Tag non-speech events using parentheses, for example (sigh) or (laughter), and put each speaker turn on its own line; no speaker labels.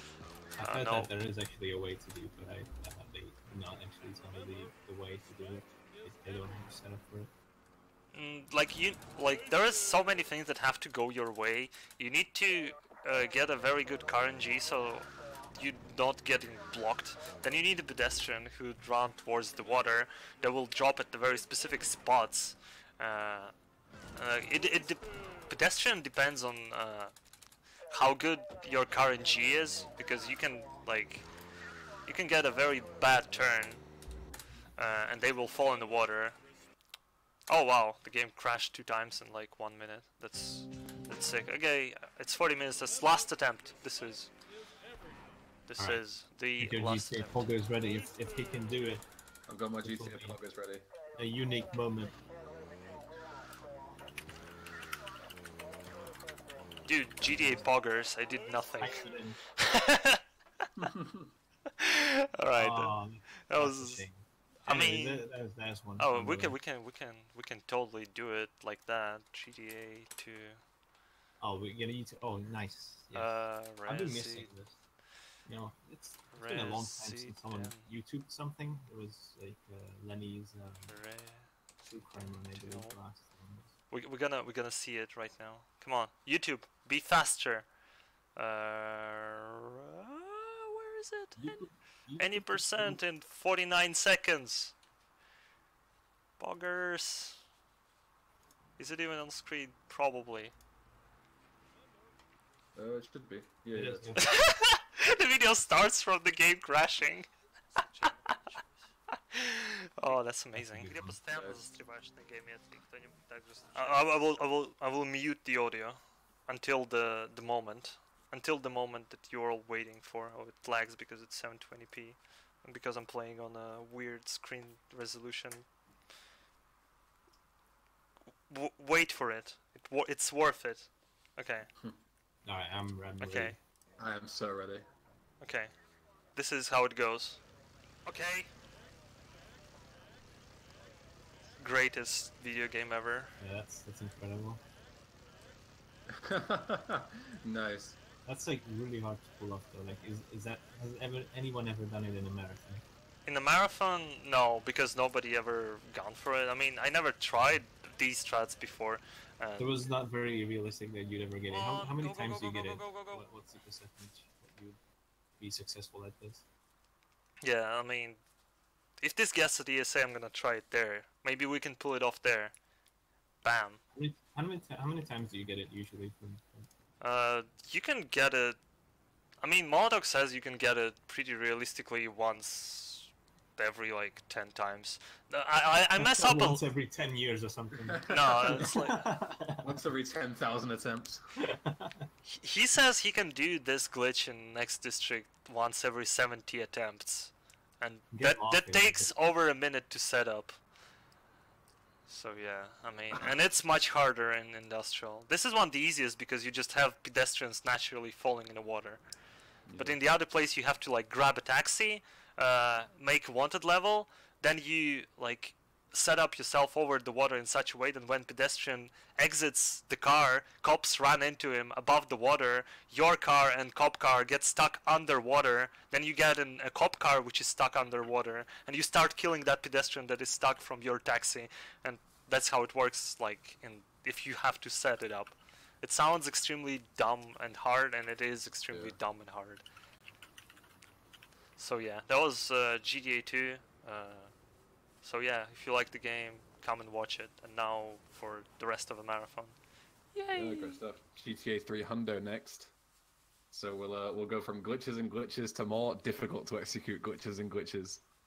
I
Uh,
heard
no.
that there is actually a way to do, it, but I uh, they not actually tell me the, the way to do it. They don't have a setup for it.
Mm, like you like there is so many things that have to go your way. You need to uh, get a very good car RNG so you not getting blocked. Then you need a pedestrian who run towards the water that will drop at the very specific spots. Uh, uh, it, it de- pedestrian depends on uh, how good your car RNG is because you can like you can get a very bad turn uh, and they will fall in the water Oh wow, the game crashed two times in like one minute. That's that's sick. Okay, it's 40 minutes. That's last attempt. This is. This
Alright.
is the
Because
last
GTA
attempt.
Pogo is ready. If, if he can do it,
I've got my
This will
GTA
be-
poggers ready.
a unique moment.
Dude, GTA Poggers, I did nothing. (laughs) Alright.
Oh,
that
that's a
was. I mean-
that, that was, that was one.
Oh, we can, we can, we can, we can totally do it like that. GTA 2.
Oh, we're gonna use. Oh, nice. Yes.
Uh,
I've been missing this. You know, it's, it's been a long time since someone. YouTubed something. It was like uh, Lenny's uh, true crime when they did last.
We, we're gonna we're gonna see it right now. Come on, YouTube, be faster. Uh, where is it?
You could- you
any percent in 49 seconds. Boggers. Is it even on screen? Probably.
Uh, it should be. Yeah. yeah. (laughs)
the video starts from the game crashing. (laughs) oh, that's amazing. I, will, I will, I will mute the audio until the the moment until the moment that you're all waiting for. Oh, it lags because it's 720p and because I'm playing on a weird screen resolution. W- wait for it. It wo- it's worth it. Okay.
Hmm. I'm ready.
Okay.
I am so ready.
Okay. This is how it goes. Okay. Greatest video game ever.
Yeah, that's that's incredible. (laughs)
nice.
That's like really hard to pull off though. Like, is is that has ever anyone ever done it in a marathon?
In a marathon, no, because nobody ever gone for it. I mean, I never tried these strats before. And
It was not very realistic that you'd ever get it. How, how many
go, go,
times
go,
do you get it? What, what's the percentage that you'd be successful at this?
yeah, I mean, if this gets to the ESA, I'm gonna try it there. Maybe we can pull it off there. Bam.
How many, how many, how many times do you get it usually? From, from
Uh, you can get it. I mean, Molodok says you can get it pretty realistically once every like ten times. Uh, I I, I mess up a
once every ten years or something. (laughs)
no. It's like (laughs)
Once every 10,000 attempts. (laughs)
he- he says he can do this glitch in next district once every 70 attempts, and
Get
that
off
that
it.
takes over a minute to set up. So yeah, I mean, and it's much harder in industrial. This is one of the easiest because you just have pedestrians naturally falling in the water. But in the other place, you have to like grab a taxi, uh, make wanted level, then you like set up yourself over the water in such a way that when pedestrian exits the car, cops run into him above the water. Your car and cop car get stuck underwater. Then you get in a cop car which is stuck underwater, and you start killing that pedestrian that is stuck from your taxi. And that's how it works. Like in if you have to set it up. It sounds extremely dumb and hard, and it is extremely
Yeah.
dumb and hard. So yeah, that was uh, GTA 2. Uh, so yeah, if you like the game, come and watch it. And now for the rest of the marathon. Yay!
Yeah, great stuff. GTA 3 Hundo next. So we'll uh, we'll go from glitches and glitches to more difficult to execute glitches and glitches.